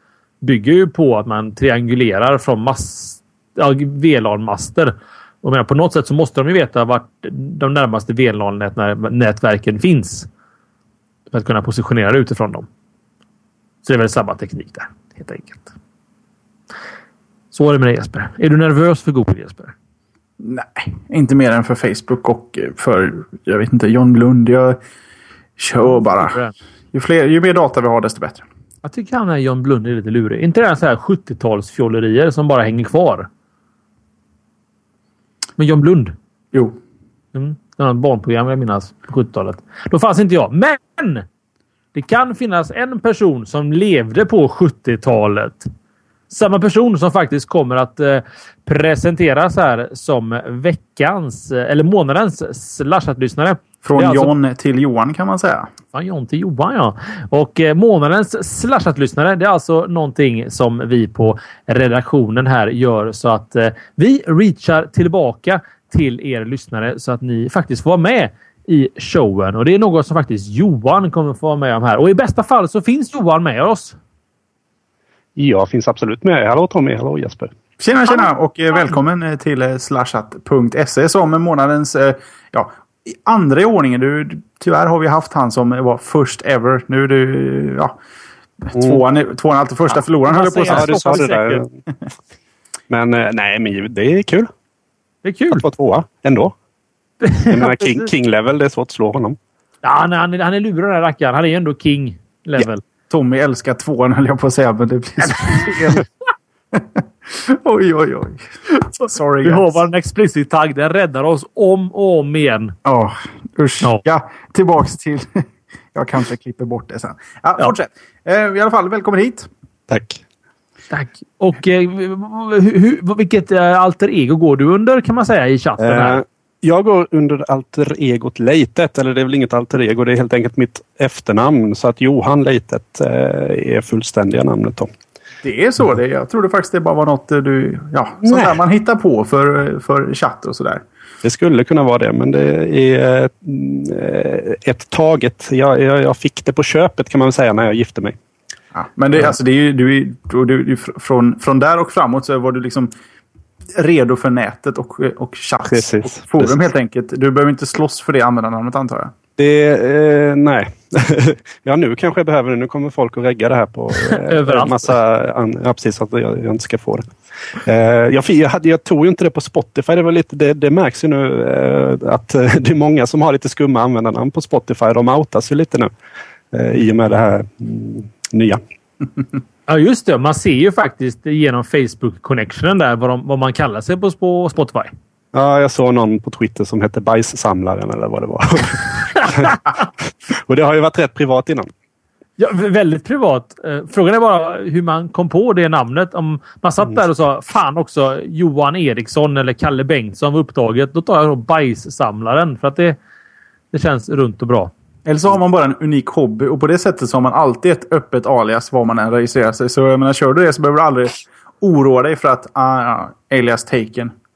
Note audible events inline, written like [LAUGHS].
Bygger ju på att man triangulerar från ja, VLAN-master. Och menar, på något sätt så måste de ju veta vart de närmaste VLAN-nätverken finns. För att kunna positionera utifrån dem. Så det är väl samma teknik där helt enkelt. Så är det med dig Jesper. Är du nervös för Google Jesper? Nej, inte mer än för Facebook och för, jag vet inte, John Lund. Jag kör bara. Ju, fler, ju mer data vi har, desto bättre. Jag tycker han är John Blund är lite lurig. inte det här så här 70-talsfjollerier som bara hänger kvar? med John Blund. Jo. Mm. Det var ett barnprogram jag minns på 70-talet. Då fanns inte jag. Men! Det kan finnas en person som levde på 70-talet. Samma person som faktiskt kommer att eh, presenteras här som veckans eh, eller månadens slashat-lyssnare. Från alltså- John till Johan kan man säga. Från John till Johan, ja. Och eh, månadens slashat-lyssnare, det är alltså någonting som vi på redaktionen här gör så att eh, vi reachar tillbaka till er lyssnare så att ni faktiskt får vara med i showen. Och det är något som faktiskt Johan kommer få vara med om här. Och i bästa fall så finns Johan med oss. Jag finns absolut med. Hallå Tommy, hallå Jesper. Tjena tjena och eh, välkommen eh, till eh, slashat.se som är månadens eh, ja, andra i ordningen. Du, tyvärr har vi haft han som var först ever. Nu är du ja, tvåan, är- tvåan är alltid första förloraren höll jag på att säga. Det där. [LAUGHS] Men eh, nej, men det är kul Det är kul. att vara tvåa ändå. [LAUGHS] Jag menar, king, king level, det är svårt att slå honom. Ja, han, är- han, är- han är lurig den här rackaren. Han är ju ändå king level. Tommy älskar tvåan höll jag på att säga men det blir så fel. [LAUGHS] oj oj oj. Sorry Vi har guys. bara en explicit tagg. Den räddar oss om och om igen. Ja, usch. Ja. Ja. tillbaks till... [LAUGHS] jag kanske klipper bort det sen. Ja, Ja. Fortsätt. Eh, I alla fall, välkommen hit. Tack. Tack. Och eh, hur, vilket eh, alter ego går du under kan man säga i chatten? här? Eh, jag går under alter egot Leitet, eller det är väl inget alter ego, det är helt enkelt mitt efternamn. Så att Johan Leitet eh, är fullständiga namnet då. Det är så. Det, jag trodde faktiskt det bara var något eh, du... Ja, sånt där man hittar på för, för chatt och sådär. Det skulle kunna vara det, men det är eh, ett taget. Jag, jag, jag fick det på köpet kan man väl säga när jag gifte mig. Ja, men det, alltså, det är ju, du, du, du, från, från där och framåt så var du liksom redo för nätet och, och chatt Precis, och forum precis. helt enkelt. Du behöver inte slåss för det användarnamnet antar jag. Det, eh, nej. [LAUGHS] ja, nu kanske jag behöver det. Nu kommer folk att regga det här på eh, [LAUGHS] Överallt. massa an- Ja, precis. Att jag, jag inte ska få det. Eh, jag, jag, hade, jag tog ju inte det på Spotify. Det, var lite, det, det märks ju nu eh, att eh, det är många som har lite skumma användarnamn på Spotify. De outas ju lite nu eh, i och med det här mm, nya. [LAUGHS] Ja, just det. Man ser ju faktiskt genom Facebook-connectionen där vad, de, vad man kallar sig på, på Spotify. Ja, jag såg någon på Twitter som hette Bajssamlaren eller vad det var. [LAUGHS] och det har ju varit rätt privat innan. Ja, vä- väldigt privat. Eh, Frågan är bara hur man kom på det namnet. Om man satt där och sa fan också Johan Eriksson eller Kalle Bengtsson var upptaget. Då tar jag nog Bajssamlaren för att det, det känns runt och bra. Eller så har man bara en unik hobby och på det sättet så har man alltid ett öppet alias var man än registrerar sig. Så jag menar, kör du det så behöver du aldrig oroa dig för att ah, alias taken.